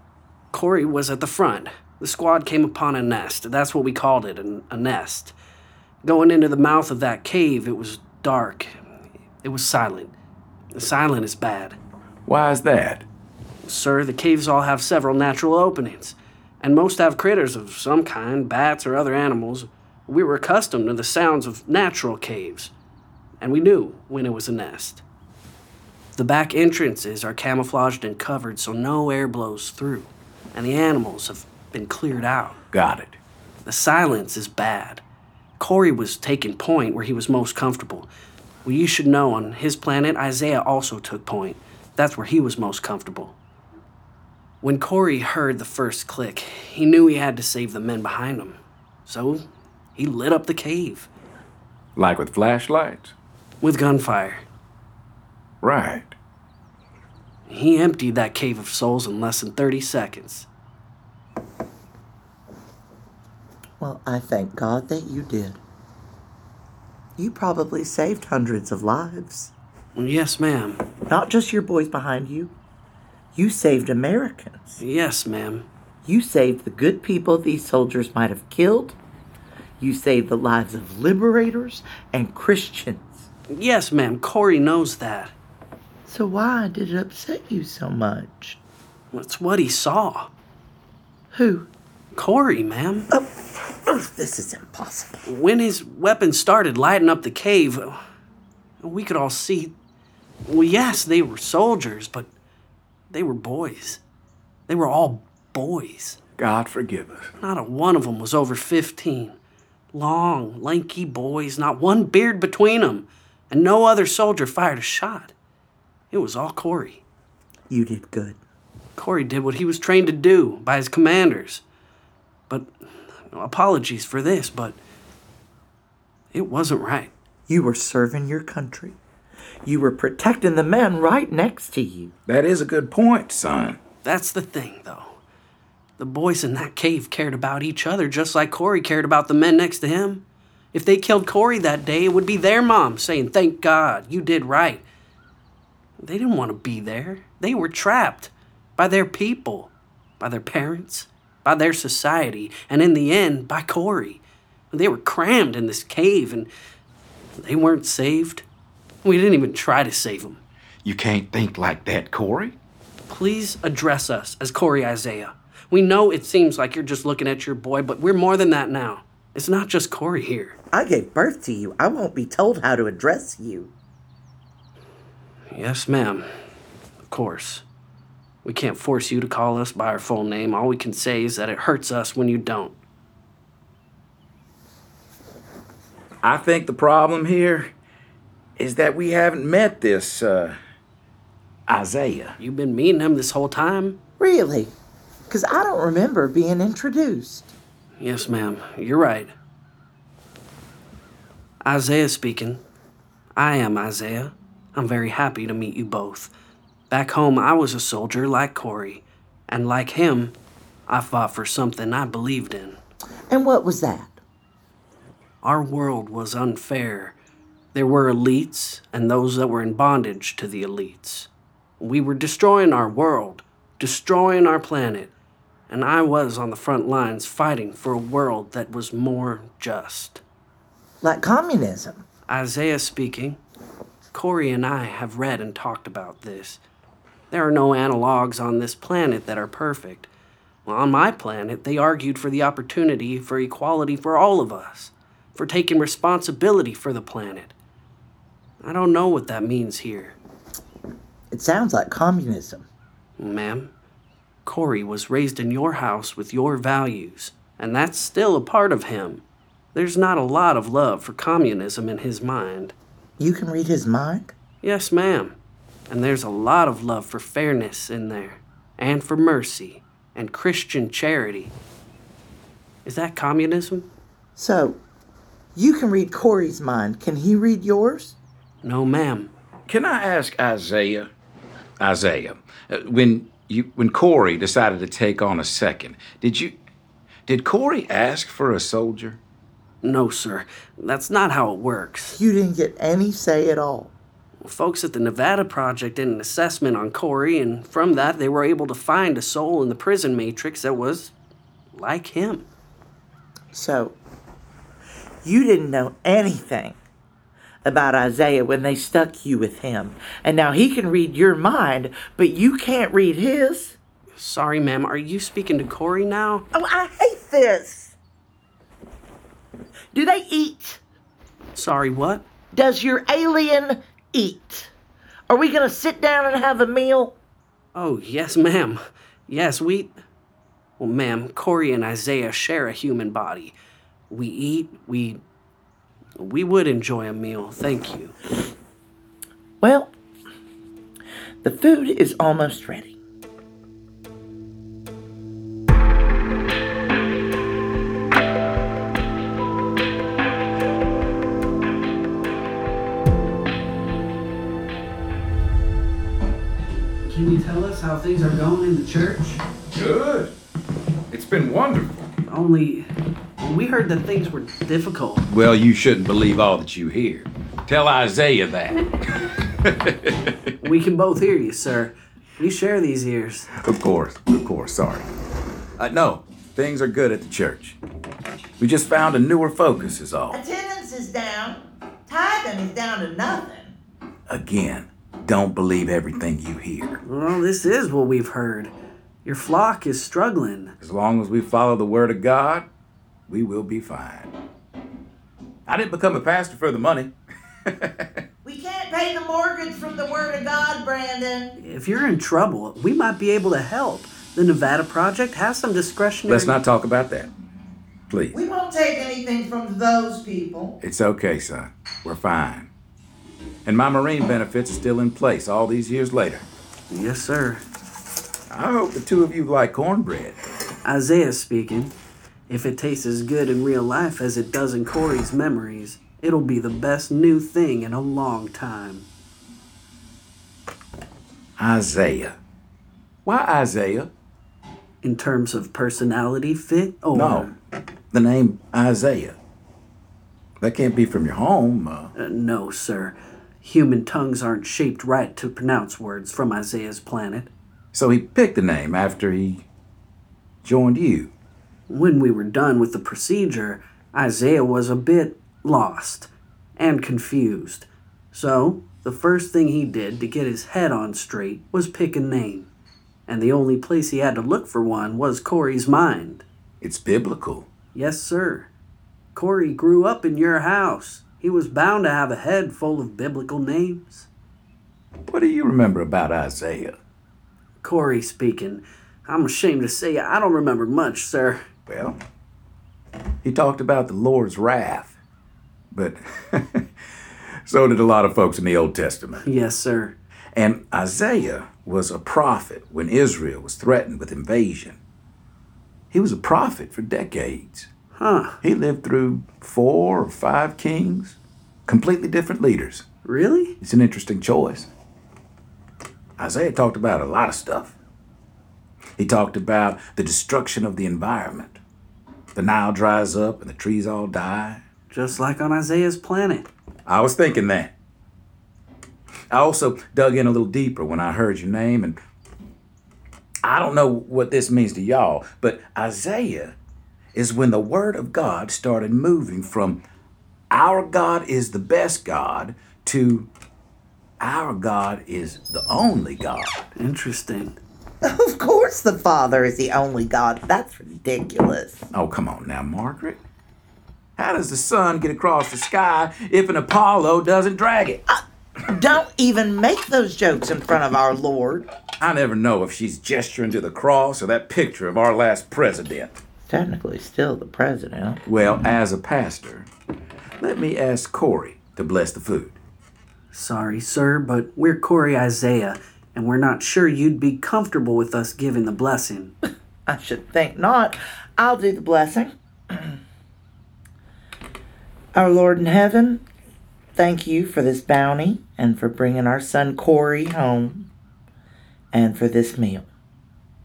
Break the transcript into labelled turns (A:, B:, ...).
A: Corey was at the front. The squad came upon a nest. That's what we called it an, a nest. Going into the mouth of that cave, it was dark. It was silent. Silent is bad.
B: Why is that?
A: Sir, the caves all have several natural openings, and most have critters of some kind, bats or other animals. We were accustomed to the sounds of natural caves, and we knew when it was a nest. The back entrances are camouflaged and covered so no air blows through, and the animals have been cleared out.
B: Got it.
A: The silence is bad. Corey was taking point where he was most comfortable. Well, you should know on his planet, Isaiah also took point. That's where he was most comfortable. When Corey heard the first click, he knew he had to save the men behind him. So he lit up the cave
B: Like with flashlights?
A: with gunfire.
B: Right.
A: He emptied that cave of souls in less than 30 seconds.
C: Well, I thank God that you did. You probably saved hundreds of lives.
A: Yes, ma'am.
C: Not just your boys behind you. You saved Americans.
A: Yes, ma'am.
C: You saved the good people these soldiers might have killed. You saved the lives of liberators and Christians.
A: Yes, ma'am. Corey knows that.
C: So why did it upset you so much?
A: That's what he saw.
C: Who?
A: Corey, ma'am.
C: Oh, this is impossible.
A: when his weapon started lighting up the cave, we could all see. Well, yes, they were soldiers, but they were boys. They were all boys.
B: God forgive us.
A: Not a one of them was over 15. Long, lanky boys, not one beard between them, and no other soldier fired a shot. It was all Corey.
C: You did good.
A: Corey did what he was trained to do by his commanders. But apologies for this, but it wasn't right.
C: You were serving your country. You were protecting the men right next to you.
B: That is a good point, son.
A: That's the thing, though. The boys in that cave cared about each other just like Corey cared about the men next to him. If they killed Corey that day, it would be their mom saying, Thank God, you did right. They didn't want to be there. They were trapped by their people, by their parents, by their society, and in the end, by Corey. They were crammed in this cave and they weren't saved. We didn't even try to save them.
B: You can't think like that, Corey.
A: Please address us as Corey Isaiah. We know it seems like you're just looking at your boy, but we're more than that now. It's not just Corey here.
C: I gave birth to you. I won't be told how to address you.
A: Yes, ma'am. Of course. We can't force you to call us by our full name. All we can say is that it hurts us when you don't.
B: I think the problem here is that we haven't met this, uh, Isaiah.
A: You've been meeting him this whole time?
C: Really? Because I don't remember being introduced.
A: Yes, ma'am. You're right. Isaiah speaking. I am Isaiah. I'm very happy to meet you both. Back home, I was a soldier like Corey, and like him, I fought for something I believed in.
C: And what was that?
A: Our world was unfair. There were elites and those that were in bondage to the elites. We were destroying our world, destroying our planet, and I was on the front lines fighting for a world that was more just.
C: Like communism.
A: Isaiah speaking. Corey and I have read and talked about this. There are no analogs on this planet that are perfect. Well, on my planet, they argued for the opportunity for equality for all of us, for taking responsibility for the planet. I don't know what that means here,
C: It sounds like communism.
A: ma'am. Corey was raised in your house with your values, and that's still a part of him. There's not a lot of love for communism in his mind.
C: You can read his mind?
A: Yes, ma'am. And there's a lot of love for fairness in there, and for mercy, and Christian charity. Is that communism?
C: So, you can read Corey's mind. Can he read yours?
A: No, ma'am.
B: Can I ask Isaiah? Isaiah, uh, when you when Corey decided to take on a second, did you did Corey ask for a soldier?
A: No, sir. That's not how it works.
C: You didn't get any say at all.
A: Folks at the Nevada Project did an assessment on Corey, and from that, they were able to find a soul in the prison matrix that was like him.
C: So, you didn't know anything about Isaiah when they stuck you with him. And now he can read your mind, but you can't read his.
A: Sorry, ma'am, are you speaking to Corey now?
C: Oh, I hate this. Do they eat?
A: Sorry, what?
C: Does your alien eat? Are we going to sit down and have a meal?
A: Oh, yes, ma'am. Yes, we. Well, ma'am, Corey and Isaiah share a human body. We eat, we. We would enjoy a meal, thank you.
C: Well, the food is almost ready.
A: Can you tell us how things are going in the church?
B: Good. It's been wonderful.
A: Only. We heard that things were difficult.
B: Well, you shouldn't believe all that you hear. Tell Isaiah that.
A: We can both hear you, sir. We share these ears.
B: Of course, of course. Sorry. Uh, no, things are good at the church. We just found a newer focus, is all.
C: Attendance is down. Tithing is down to nothing.
B: Again, don't believe everything you hear.
A: Well, this is what we've heard. Your flock is struggling.
B: As long as we follow the word of God, we will be fine. I didn't become a pastor for the money.
C: We can't pay the mortgage from the Word of God, Brandon.
A: If you're in trouble, we might be able to help. The Nevada Project has some discretionary.
B: Let's not talk about that. Please.
C: We won't take anything from those people.
B: It's okay, son. We're fine. And my Marine benefits are still in place all these years later.
A: Yes, sir.
B: I hope the two of you like cornbread.
A: Isaiah speaking. If it tastes as good in real life as it does in Corey's memories, it'll be the best new thing in a long time.
B: Isaiah. Why Isaiah?
A: In terms of personality fit oh, or
B: No. The name Isaiah. That can't be from your home. Uh,
A: Uh, no, sir. Human tongues aren't shaped right to pronounce words from Isaiah's planet.
B: so he picked the name after he joined you.
A: When we were done with the procedure, Isaiah was a bit lost and confused. So, the first thing he did to get his head on straight was pick a name. And the only place he had to look for one was Corey's mind.
B: It's biblical.
A: Yes, sir. Corey grew up in your house. He was bound to have a head full of biblical names.
B: What do you remember about Isaiah?
A: Corey speaking. I'm ashamed to say I don't remember much, sir.
B: Well, he talked about the Lord's wrath, but so did a lot of folks in the Old Testament.
A: Yes, sir.
B: And Isaiah was a prophet when Israel was threatened with invasion. He was a prophet for decades.
A: Huh,
B: He lived through four or five kings, completely different leaders.
A: really?
B: It's an interesting choice. Isaiah talked about a lot of stuff. He talked about the destruction of the environment. The Nile dries up and the trees all die.
A: Just like on Isaiah's planet.
B: I was thinking that. I also dug in a little deeper when I heard your name, and I don't know what this means to y'all, but Isaiah is when the Word of God started moving from our God is the best God to our God is the only God.
A: Interesting.
C: Of course, the Father is the only God. That's ridiculous.
B: Oh, come on now, Margaret. How does the sun get across the sky if an Apollo doesn't drag it?
C: Don't even make those jokes in front of our Lord.
B: I never know if she's gesturing to the cross or that picture of our last president.
C: Technically, still the president.
B: Well, as a pastor, let me ask Corey to bless the food.
A: Sorry, sir, but we're Corey Isaiah, and we're not sure you'd be comfortable with us giving the blessing.
C: I should think not. I'll do the blessing. Our Lord in heaven, thank you for this bounty and for bringing our son Corey home and for this meal.